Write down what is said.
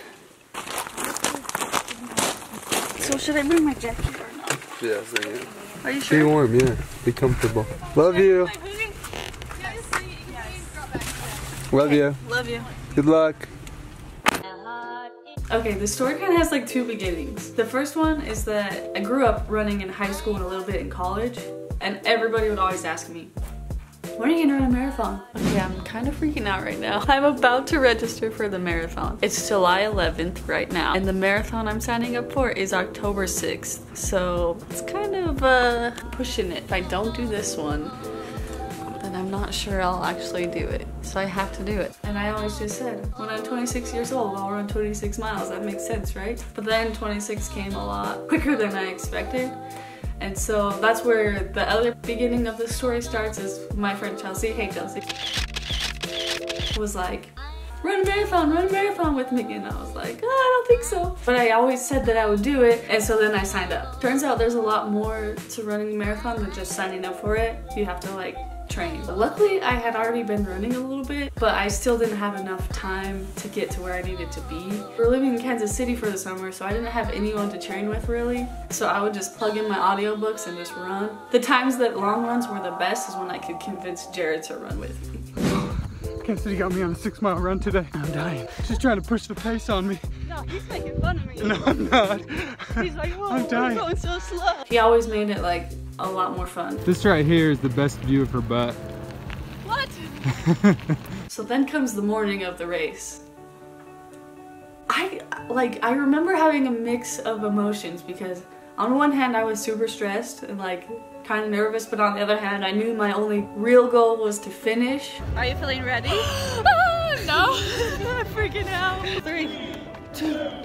So should I bring my jacket or not? Yeah, so yeah. Are you Be sure? warm, yeah. Be comfortable. Love you. Love you. Love you. Good luck. Okay, the story kind of has like two beginnings. The first one is that I grew up running in high school and a little bit in college, and everybody would always ask me, when are you gonna run a marathon? Okay, I'm kind of freaking out right now. I'm about to register for the marathon. It's July 11th right now, and the marathon I'm signing up for is October 6th. So it's kind of uh, pushing it. If I don't do this one, then I'm not sure I'll actually do it. So I have to do it. And I always just said, when I'm 26 years old, I'll run 26 miles. That makes sense, right? But then 26 came a lot quicker than I expected. And so that's where the other beginning of the story starts is my friend Chelsea, hey Chelsea, was like, run a marathon, run a marathon with me. And I was like, oh, I don't think so. But I always said that I would do it. And so then I signed up. Turns out there's a lot more to running a marathon than just signing up for it. You have to like train. But luckily I had already been running a little bit, but I still didn't have enough time to get to where I needed to be. We're living in Kansas City for the summer, so I didn't have anyone to train with really. So I would just plug in my audiobooks and just run. The times that long runs were the best is when I could convince Jared to run with me. Kansas City got me on a six mile run today. I'm dying. She's trying to push the pace on me. No, he's making fun of me. No, I'm not. He's like, whoa, I'm dying. going so slow. He always made it like a lot more fun. This right here is the best view of her butt. What? So then comes the morning of the race. I like I remember having a mix of emotions because on one hand I was super stressed and like kind of nervous, but on the other hand I knew my only real goal was to finish. Are you feeling ready? oh, no. I'm freaking out. Three, two,